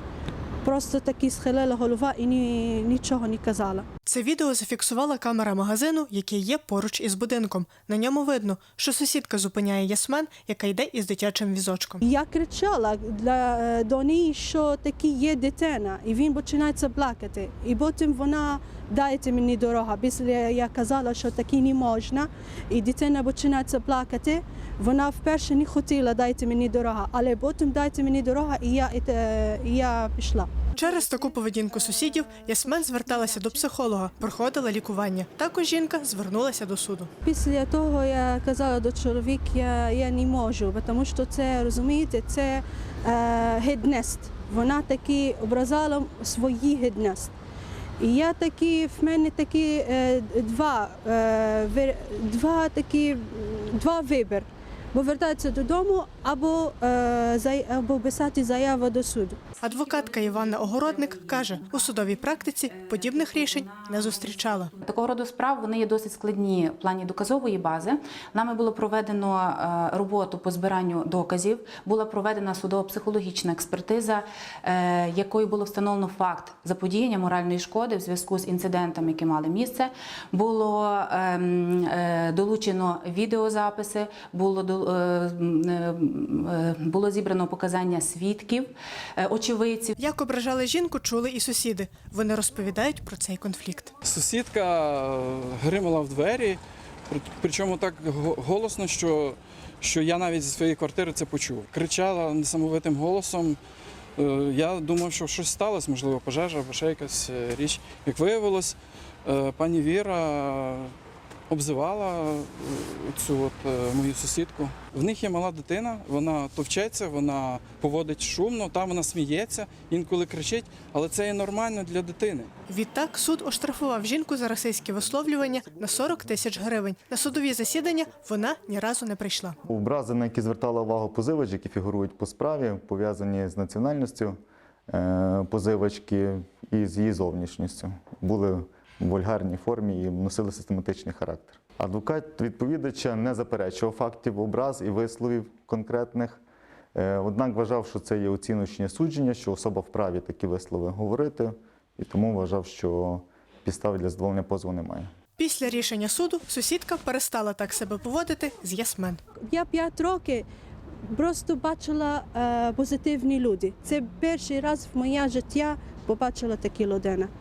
просто таки схилила голова і ні, нічого не казала. Це відео зафіксувала камера магазину, який є поруч із будинком. На ньому видно, що сусідка зупиняє Ясмен, яка йде із дитячим візочком. Я кричала для е, до неї, що таки є дитина, і він починається плакати. І потім вона дайте мені дорога. Після я казала, що таки не можна, і дитина починається плакати. Вона вперше не хотіла дайте мені дорога, але потім дайте мені дорога, і я, е, і я пішла. Через таку поведінку сусідів Ясмен зверталася до психолога, проходила лікування. Також жінка звернулася до суду. Після того я казала до чоловіка, я, я не можу, тому що це розумієте, це е, гідність. Вона таки образала свої гідність. І я такі, в мене такі е, два, е, два такі, два вибір. Бо вертатися додому або, е, або писати заяву до суду. Адвокатка Іванна Огородник каже, у судовій практиці подібних рішень не зустрічала. Такого роду справ вони є досить складні в плані доказової бази. Нами було проведено е, роботу по збиранню доказів. Була проведена судово-психологічна експертиза, е, якою було встановлено факт заподіяння моральної шкоди в зв'язку з інцидентами, які мали місце. Було ем, е, долучено відеозаписи, було до- м, е, було зібрано показання свідків, е, очевидців. Як ображали жінку, чули і сусіди. Вони розповідають про цей конфлікт. Сусідка е, гримала в двері, причому так голосно, що, що я навіть зі своєї квартири це почув. Кричала несамовитим голосом. Е, Я думав, що щось сталося, можливо, пожежа або ще якась е, річ. Як виявилось, е, пані Віра обзивала е, цю от е, мою сусідку. В них є мала дитина, вона товчеться, вона поводить шумно, там вона сміється, інколи кричить, але це є нормально для дитини. Відтак суд оштрафував жінку за расистські висловлювання на 40 тисяч гривень. На судові засідання вона ні разу не прийшла. Образи, на які звертала увагу позивач, які фігурують по справі, пов'язані з національністю е, позивачки і з її зовнішністю, були в вульгарній формі і носили систематичний характер. Адвокат відповідача не заперечував фактів образ і висловів конкретних. е, Однак вважав, що це є оціночні судження, що особа вправі такі вислови говорити, і тому вважав, що підстав для задоволення позову немає. Після рішення суду сусідка перестала так себе поводити з Ясмен. Я п'ять років просто бачила е, позитивні люди. Це перший раз в моє життя побачила такі людини.